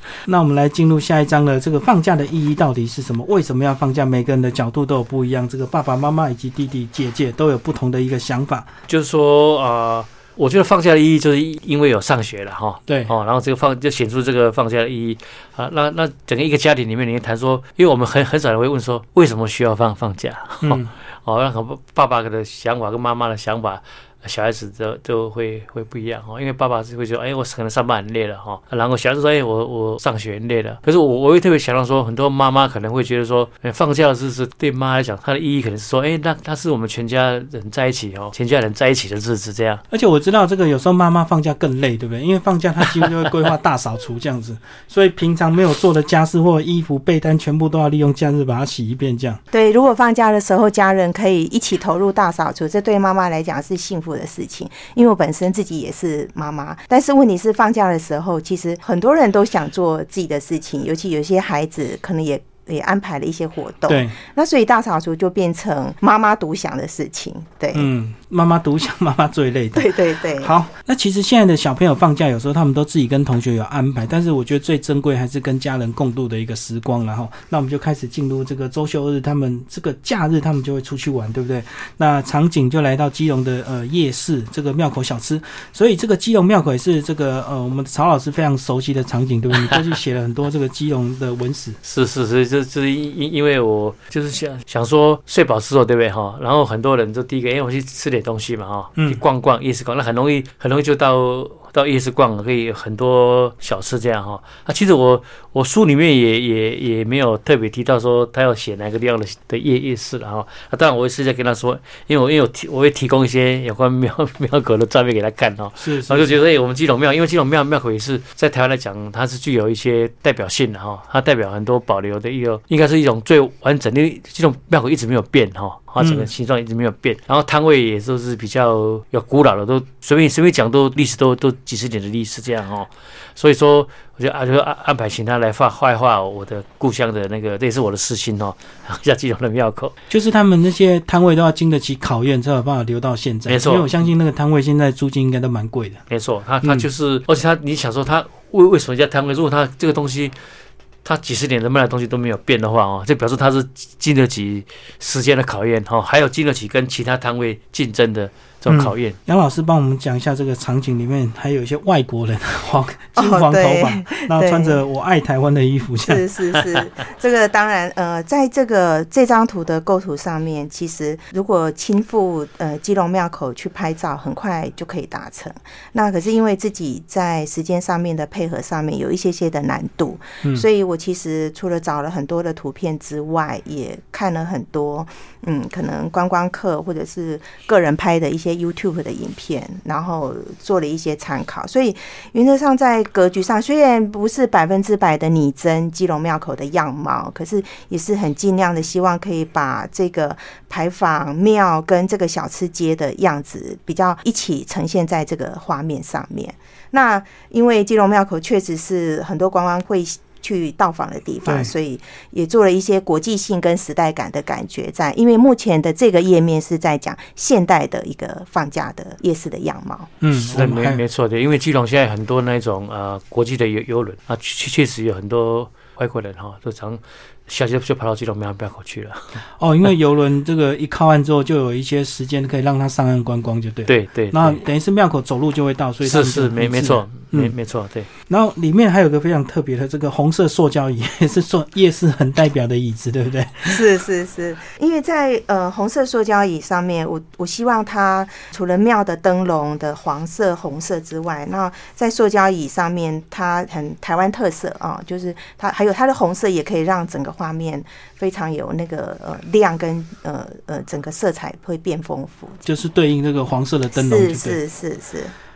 那我们来进入下一章的这个放假的意义到底是什么？为什么要放假？每个人的角度都有不一样。这个爸爸妈妈以及弟弟姐姐都有不同的一个想法。就是说，呃，我觉得放假的意义就是因为有上学了哈。对。哦，然后这个放就显出这个放假的意义啊。那那整个一个家庭里面，你谈说，因为我们很很少人会问说，为什么需要放放假？嗯。哦，那和爸爸的想法跟妈妈的想法。小孩子都都会会不一样哦，因为爸爸是会说，哎，我可能上班很累了哈，然后小孩子说，哎，我我上学很累了。可是我我会特别想到说，很多妈妈可能会觉得说，哎放假的日子对妈来讲，它的意义可能是说，哎，那那是我们全家人在一起哦，全家人在一起的日子这样。而且我知道这个有时候妈妈放假更累，对不对？因为放假她几乎就会规划大扫除这样子，所以平常没有做的家事或衣服被单全部都要利用假日把它洗一遍这样。对，如果放假的时候家人可以一起投入大扫除，这对妈妈来讲是幸福。的事情，因为我本身自己也是妈妈，但是问题是放假的时候，其实很多人都想做自己的事情，尤其有些孩子可能也。也安排了一些活动，对，那所以大扫除就变成妈妈独享的事情，对，嗯，妈妈独享，妈妈最累的，对对对。好，那其实现在的小朋友放假，有时候他们都自己跟同学有安排，但是我觉得最珍贵还是跟家人共度的一个时光，然后，那我们就开始进入这个周休日，他们这个假日他们就会出去玩，对不对？那场景就来到基隆的呃夜市，这个庙口小吃，所以这个基隆庙口也是这个呃我们曹老师非常熟悉的场景，对不对？你过去写了很多这个基隆的文史，是是是，这这因因为我就是想想说睡饱之后，对不对哈？然后很多人就第一个，哎，我去吃点东西嘛哈，去逛逛夜市逛，那很容易很容易就到。到夜市逛可以很多小吃这样哈，啊，其实我我书里面也也也没有特别提到说他要写哪个地方的的夜夜市了哈，啊，当然我会私下跟他说，因为我因为我提我会提供一些有关庙 庙口的照片给他看哈，是，然后就觉得哎，我们基隆庙，因为基隆庙庙口也是在台湾来讲，它是具有一些代表性的哈，它代表很多保留的一个，应该是一种最完整的这种庙口一直没有变哈。它整个形状一直没有变，然后摊位也都是比较有古老的，都随便随便讲都历史都都几十年的历史这样哦。所以说，我就啊就安安排请他来画画画我的故乡的那个，这也是我的私心哦。像基隆的庙口，就是他们那些摊位都要经得起考验，才有办法留到现在。没错，因为我相信那个摊位现在租金应该都蛮贵的。没错，他他就是，而且他你想说他为为什么叫摊位？如果他这个东西。他几十年的卖的东西都没有变的话哦，就表示他是经得起时间的考验哈，还有经得起跟其他摊位竞争的。这种考验，杨老师帮我们讲一下这个场景里面还有一些外国人，黄 金黄头发，然后穿着我爱台湾的衣服，是是是，这个当然呃，在这个这张图的构图上面，其实如果亲赴呃基隆庙口去拍照，很快就可以达成。那可是因为自己在时间上面的配合上面有一些些的难度，嗯所以我其实除了找了很多的图片之外，也看了很多嗯，可能观光客或者是个人拍的一些。YouTube 的影片，然后做了一些参考，所以原则上在格局上虽然不是百分之百的拟真基隆庙口的样貌，可是也是很尽量的希望可以把这个牌坊庙跟这个小吃街的样子比较一起呈现在这个画面上面。那因为基隆庙口确实是很多观光会。去到访的地方，所以也做了一些国际性跟时代感的感觉在。因为目前的这个页面是在讲现代的一个放假的夜市的样貌。嗯，是的，没没错的，因为基隆现在很多那种呃国际的游游轮啊，确确实有很多外国人哈，都常下就就跑到基隆庙庙口去了。哦，因为游轮这个一靠岸之后，就有一些时间可以让他上岸观光，就对。。对对，那对等于是庙口走路就会到，所以是是没没错没没错，对。然后里面还有个非常特别的这个红色塑胶椅，也是说夜市很代表的椅子，对不对？是是是，因为在呃红色塑胶椅上面，我我希望它除了庙的灯笼的黄色、红色之外，那在塑胶椅上面，它很台湾特色啊，就是它还有它的红色也可以让整个画面非常有那个呃亮跟呃呃整个色彩会变丰富。就是对应那个黄色的灯笼，是？是是是，